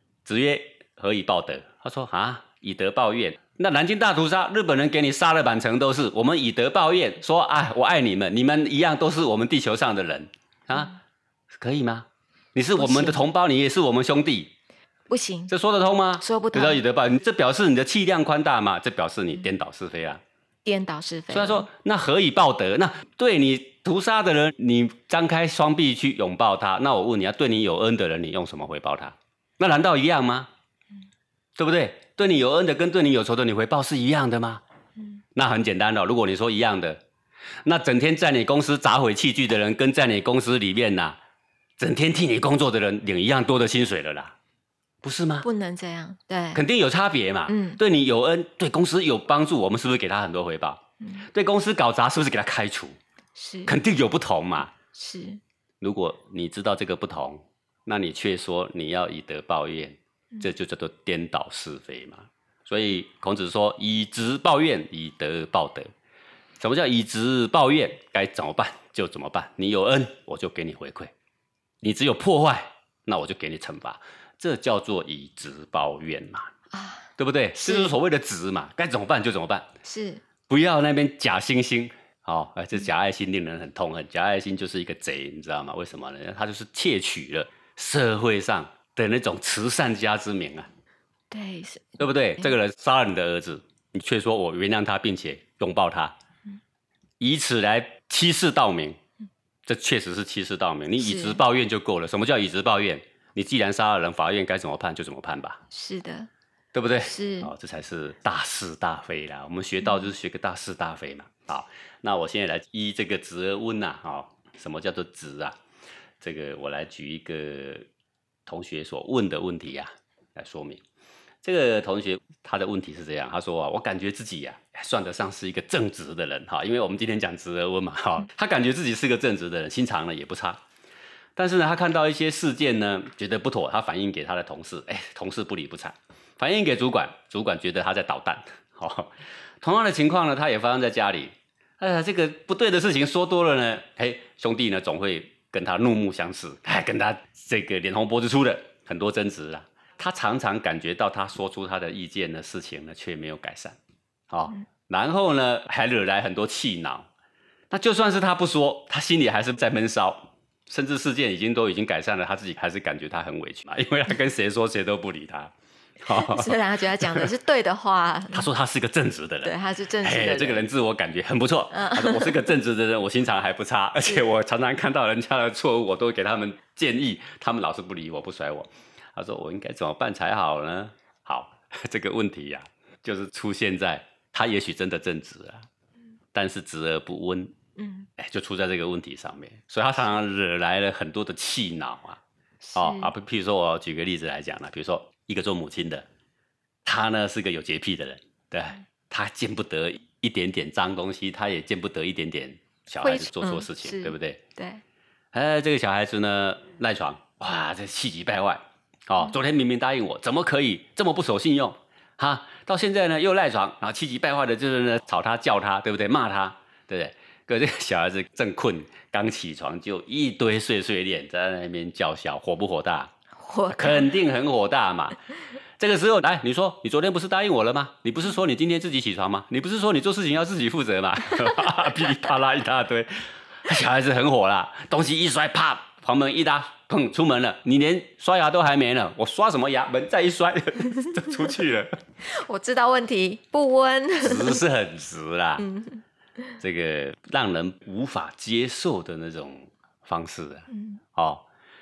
子曰：“何以报德？”他说：“啊，以德报怨。那南京大屠杀，日本人给你杀了满城都是，我们以德报怨，说啊，我爱你们，你们一样都是我们地球上的人啊，可以吗？你是我不们行的同胞，你也是我们兄弟，不行，这说得通吗？说不通得到以德报怨，你这表示你的气量宽大嘛？这表示你颠倒是非嗯啊。颠倒是非。虽然说那何以报德？那对你屠杀的人，你张开双臂去拥抱他，那我问你啊，对你有恩的人，你用什么回报他？那难道一样吗？对不对？对你有恩的跟对你有仇的，你回报是一样的吗？嗯那很简单了、如果你说一样的，那整天在你公司砸毁器具的人，跟在你公司里面呐、整天替你工作的人领一样多的薪水了啦，不是吗？不能这样，对，肯定有差别嘛。嗯对你有恩，对公司有帮助，我们是不是给他很多回报？嗯对公司搞砸，是不是给他开除？是肯定有不同嘛。是，如果你知道这个不同，那你却说你要以德报怨，这就叫做颠倒是非嘛。所以孔子说：“以直报怨，以德报德。”什么叫以直报怨？该怎么办就怎么办。你有恩，我就给你回馈；你只有破坏，那我就给你惩罚。这叫做以直报怨嘛，啊，对不对？是这就是所谓的直嘛，该怎么办就怎么办。是不要那边假惺惺。好、哎，嗯这假爱心令人很痛恨。假爱心就是一个贼，你知道吗？为什么呢？他就是窃取了社会上的那种慈善家之名啊，对是，对不对？嗯这个人杀了你的儿子，你却说我原谅他，并且拥抱他，嗯以此来欺世盗名，这确实是欺世盗名。你以是直报怨就够了。什么叫以直报怨？你既然杀了人，法院该怎么判就怎么判吧，是的，对不对？是哦，这才是大是大非啦。我们学到就是学个大是大非嘛。好，那我现在来依这个直而问呐、啊，哦，什么叫做直啊？这个我来举一个同学所问的问题呀、来说明。这个同学他的问题是这样，他说啊，我感觉自己呀、算得上是一个正直的人哈，因为我们今天讲直而问嘛哈，他感觉自己是个正直的人，心肠呢也不差。但是呢，他看到一些事件呢，觉得不妥，他反映给他的同事，哎，同事不理不睬，反映给主管，主管觉得他在捣蛋。好、同样的情况呢，他也发生在家里。呃，这个不对的事情说多了呢，嘿，兄弟呢总会跟他怒目相视，哎，跟他这个脸红脖子粗的，很多争执啊。他常常感觉到他说出他的意见的事情呢，却没有改善，好、嗯然后呢还惹来很多气恼。那就算是他不说，他心里还是在闷烧。甚至事件已经都已经改善了，他自己还是感觉他很委屈嘛，因为他跟谁说谁都不理他。好 虽然他觉得他讲 的是对的话， 他说他是个正直的人，对，他是正嘿直的这个人自我感觉很不错。他说我是个正直的人，我心肠还不差，而且我常常看到人家的错误，我都给他们建议，他们老是不理我，不甩我。他说我应该怎么办才好呢？好， 这个问题呀、就是出现在他也许真的正直啊，但是直而不温，嗯，哎，就出在这个问题上面，所以他常常惹来了很多的气恼啊。哦是啊，，譬如说我举个例子来讲啦，比如说一个做母亲的，她呢是个有洁癖的人，对，嗯她见不得一点点脏东西，她也见不得一点点小孩灰子尘做错嗯事情，是对不对？对，哎，这个小孩子呢赖床，嗯哇，这气急败坏。哦，昨天明明答应我，怎么可以这么不守信用？哈，到现在呢又赖床，然后气急败坏的，就是呢吵他、叫他，对不对？骂他，对不对？可这个小孩子正困，刚起床就一堆碎碎念在那边叫嚣，火不火大？我 肯定很火大嘛。这个时候，来，你说你昨天不是答应我了吗？你不是说你今天自己起床吗？你不是说你做事情要自己负责吗？ 噼里啪啦一大堆，小孩子很火啦，东西一摔，啪，房门一拉，砰，出门了。你连刷牙都还没呢，我刷什么牙？门再一摔 就出去了，我知道问题不温，直是很直啦。这个让人无法接受的那种方式啊。嗯哦，